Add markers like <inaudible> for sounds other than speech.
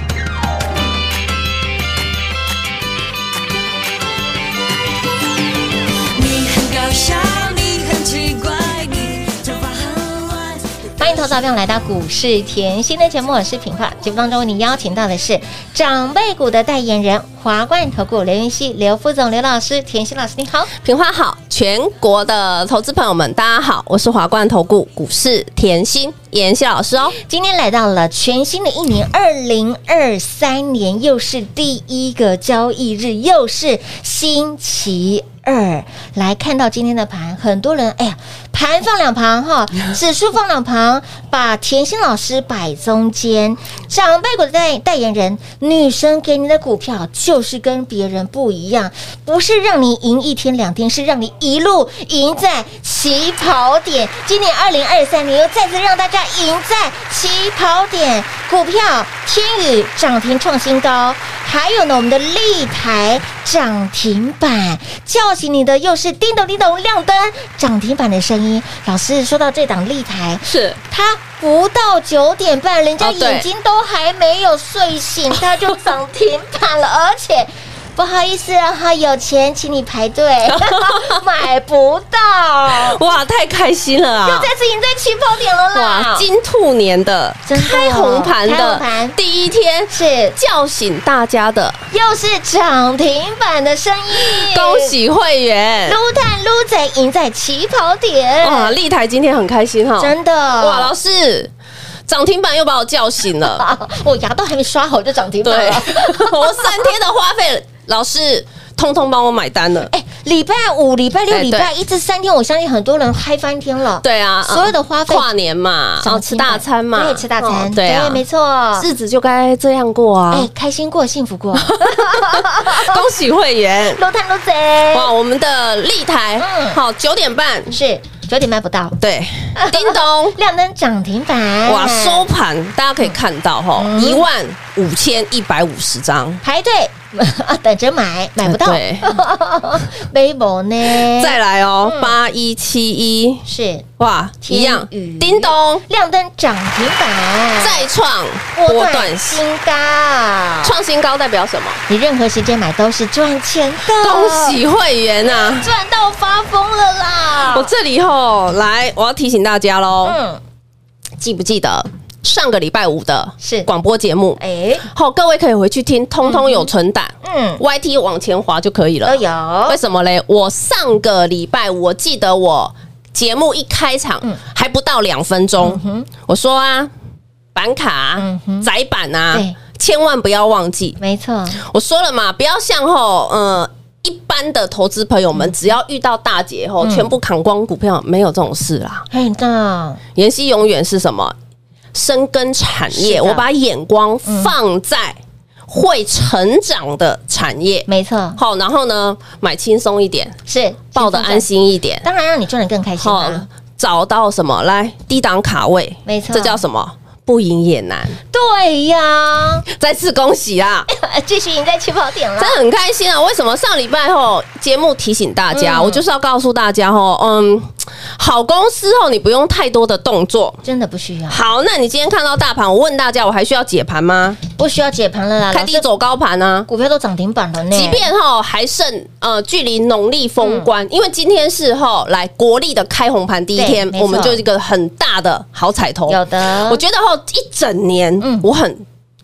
你很搞笑，你很奇怪，你头发很乱。欢迎投资者朋友来到股市甜心的节目，我是品化。节目当中，你邀请到的是长辈股的代言人华冠投顾刘云熙、刘副总、刘老师、甜心老师，你好。平花好，全国的投资朋友们，大家好，我是华冠投顾股市甜心妍希老师哦。今天来到了全新的一年，二零二三年，又是第一个交易日，又是星期二。来看到今天的盘，很多人哎呀，盘放两旁哈，指数放两旁，把甜心老师摆中间。长辈股的代代言人，女生给你的股票就是跟别人不一样，不是让你赢一天两天，是让你一路赢在起跑点。今年二零二三年又再次让大家赢在起跑点，股票天宇涨停创新高，还有呢我们的立台涨停板，叫醒你的又是叮咚叮咚亮灯涨停板的声音。老师说到这档立台，是它不到九点半，人家哦对眼睛都还没有睡 <laughs> 醒，它就涨停板了，而且。不好意思啊，哈，有钱请你排 <laughs> 队，买不到，哇，太开心了啊！再次赢在起跑点了啦！哇，金兔年的真的开红盘开红的盘第一天，是叫醒大家的，又是涨停板的声音，恭喜会员！撸蛋撸贼赢在起跑点，哇，立台今天很开心哈、真的哇，老师涨停板又把我叫 <laughs> 醒了，啊我牙都还没刷好就涨停对 <laughs> 板了。我三天的花费，老师通通帮我买单了。 <laughs> 哎，礼拜五、礼拜六、哎对礼拜一这三天，我相信很多人嗨翻天了。对啊，所有的花费跨年嘛，然涨后啊吃停板，大餐嘛，对，吃大哦餐，对啊，没错，日子就该这样过啊哎，！开心过，幸福 <laughs> 过，恭喜会员，撸蛋撸贼， <laughs> 哇，我们的立台嗯，好，九点半，是九点半不到，，对，叮咚亮灯涨停板，哇，收盘，大家可以看到哈，嗯一万五千一百五十张，排队 <laughs> 啊等着买，买不到，对，微博呢？再来哦嗯，八一七一，是哇，天一样，宇嗯叮咚，亮灯涨停板，再创波波段段新高，创新高，代表什么？你任何时间买都是赚钱的，恭喜会员啊！赚到发疯了啦！我这里吼，来，我要提醒大家喽，嗯，记不记得上个礼拜五的是广播节目？哎，好，各位可以回去听，通通有存档、嗯，哎 y t 往前滑就可以了都。有为，什么嘞？我上个礼拜我记得我节目一开场、嗯还不到两分钟，我说啊，板卡、啊嗯哼窄板啊对，千万不要忘记。没错，我说了嘛，不要像吼，呃。一般的投资朋友们，只要遇到大姐吼，嗯全部扛光股票，没有这种事啦。嘿哦的，妍希永远是什么？深耕产是业，的我把眼光放在会成长的产业。没错，好，然后呢，买轻松一点，是抱得安，心一点。当然让你赚的更开心好啊。，找到什么来低档卡位？没错这叫什么？不赢也难。对呀， <laughs> 再次恭喜啊！继续赢在起跑点了真。的很开心啊！为什么上礼拜后节目提醒大家，嗯我就是要告诉大家哦，嗯，好公司哦，你不用太多的动作。真的不需要，好，那你今天看到大盘，我问大家，我还需要解盘吗？不需要解盘了啦。开老低师，嗯走高盘啊！股票都涨停板了呢。即便哈还剩呃距离农历封嗯关，因为今天是哈来国历的开红盘第一对天，没错我们就一个很大的好彩头。有的，我觉得哈一整年，嗯我很